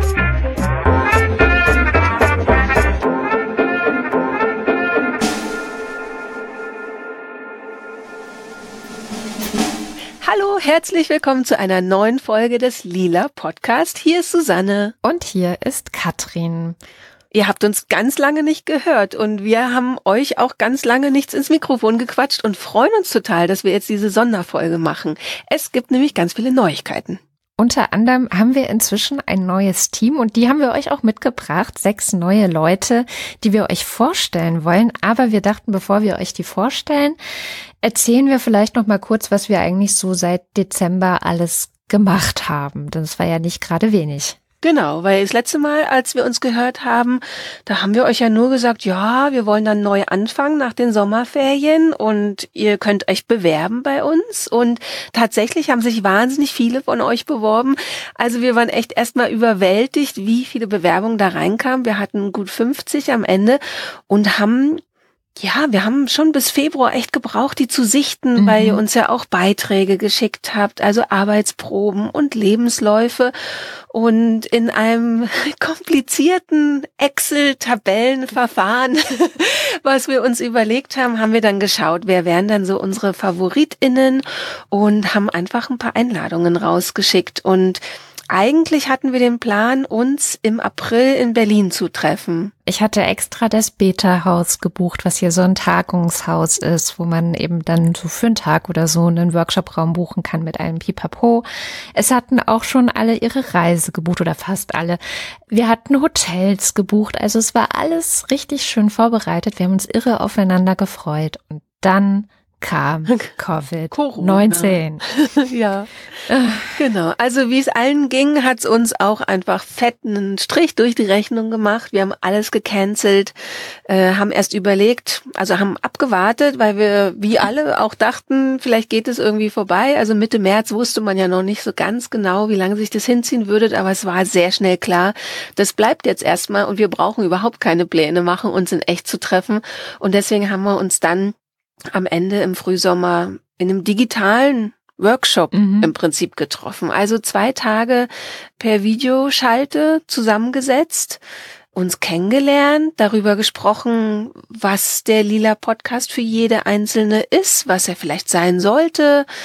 Hallo, herzlich willkommen zu einer neuen Folge des Lila Podcast. Hier ist Susanne. Und hier ist Katrin. Ihr habt uns ganz lange nicht gehört und wir haben euch auch ganz lange nichts ins Mikrofon gequatscht und freuen uns total, dass wir jetzt diese Sonderfolge machen. Es gibt nämlich ganz viele Neuigkeiten. Unter anderem haben wir inzwischen ein neues Team und die haben wir euch auch mitgebracht. Sechs neue Leute, die wir euch vorstellen wollen. Aber wir dachten, bevor wir euch die vorstellen, erzählen wir vielleicht noch mal kurz, was wir eigentlich so seit Dezember alles gemacht haben. Denn es war ja nicht gerade wenig. Genau, weil das letzte Mal, als wir uns gehört haben, da haben wir euch ja nur gesagt, ja, wir wollen dann neu anfangen nach den Sommerferien und ihr könnt euch bewerben bei uns. Und tatsächlich haben sich wahnsinnig viele von euch beworben. Also wir waren echt erstmal überwältigt, wie viele Bewerbungen da reinkamen. Wir hatten gut 50 am Ende und haben ja, wir haben schon bis Februar echt gebraucht, die zu sichten, mhm. weil ihr uns ja auch Beiträge geschickt habt, also Arbeitsproben und Lebensläufe. Und in einem komplizierten Excel-Tabellenverfahren, was wir uns überlegt haben, haben wir dann geschaut, wer wären dann so unsere FavoritInnen und haben einfach ein paar Einladungen rausgeschickt und eigentlich hatten wir den Plan, uns im April in Berlin zu treffen. Ich hatte extra das Beta-Haus gebucht, was hier so ein Tagungshaus ist, wo man eben dann so für einen Tag oder so einen Workshop-Raum buchen kann mit einem Pipapo. Es hatten auch schon alle ihre Reise gebucht oder fast alle. Wir hatten Hotels gebucht, also es war alles richtig schön vorbereitet. Wir haben uns irre aufeinander gefreut und dann kam Covid-19. ja, genau. Also wie es allen ging, hat es uns auch einfach fetten Strich durch die Rechnung gemacht. Wir haben alles gecancelt, äh, haben erst überlegt, also haben abgewartet, weil wir wie alle auch dachten, vielleicht geht es irgendwie vorbei. Also Mitte März wusste man ja noch nicht so ganz genau, wie lange sich das hinziehen würde, aber es war sehr schnell klar, das bleibt jetzt erstmal und wir brauchen überhaupt keine Pläne machen, uns in echt zu treffen. Und deswegen haben wir uns dann am Ende im Frühsommer in einem digitalen Workshop mhm. im Prinzip getroffen. Also zwei Tage per Videoschalte zusammengesetzt, uns kennengelernt, darüber gesprochen, was der Lila Podcast für jede einzelne ist, was er vielleicht sein sollte,